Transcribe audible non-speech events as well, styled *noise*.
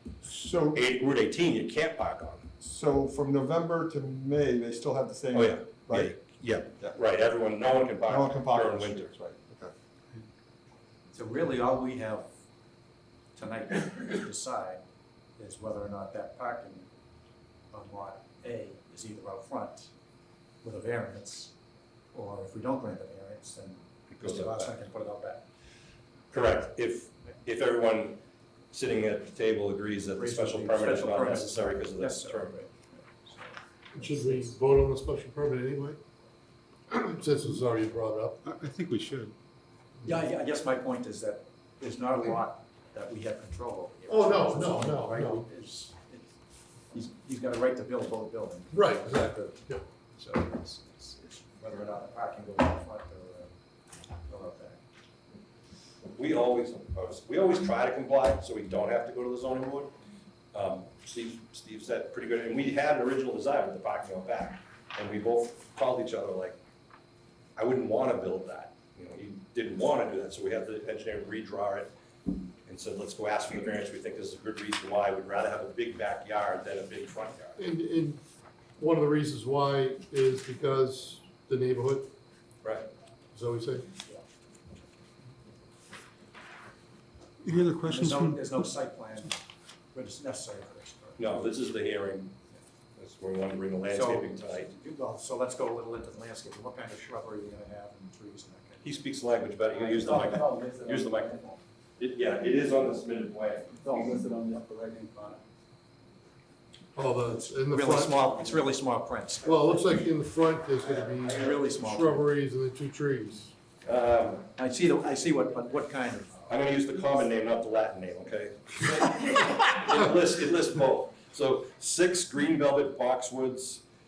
So, Eight- Route eighteen, you can't park on. so from November to May, they still have the same? Oh, yeah. Right? Yeah, Yeah. right, everyone, no one can No one can park park on during the winter. streets, right, okay. So really, all we have tonight to decide is whether or not that parking on lot A is either out front with a variance, or if we don't grant the variance, then It goes Mr. out Larson back. can put it out back. Correct, if, if everyone sitting at the table agrees that the special permit is not necessary because of this Yes, term. right. Should we vote on the special permit anyway? *clears throat* Since it's already brought up. I, I think we should. Yeah, yeah, I guess my point is that there's not a lot that we have control over. here. Oh, no, no, no, Right? no. It's- it's- He's, he's got a right to build both buildings. Right, exactly. Yeah. So it's, it's, it's whether or not the parking goes out front or, uh, go out back. We always, we always try to comply, so we don't have to go to the zoning board. Um, Steve, Steve said pretty good, and we had an original design with the parking lot back, and we both called each other like, I wouldn't wanna build that, you know, he didn't wanna do that, so we had the engineer redraw it and said, let's go ask for the variance, we think this is a good reason why, we'd rather have a big backyard than a big front yard. And, and one of the reasons why is because the neighborhood, Right. is that what we say? Any other There's questions no, from, there's no site plan, but it's necessary for this. correct? No, this is the hearing, that's where we want to bring the landscaping So- tonight. you- Well, so let's go a little into the landscape, what kind of shrubbery are you gonna have and trees and that kind He speaks the language better, you use the mic. mic, Use the microphone. It- Yeah, it is on the submitted plan. It's all listed on the upper right-hand corner. All the, in of? the Really front, small, it's really small prints. well, it looks like in the front, there's gonna It's be Really small. shrubberies and the two trees. Um, I see, the- I see what, but what kind of? I'm gonna use the common name, not the Latin name, okay? It lists, it lists both. So six green velvet boxwoods,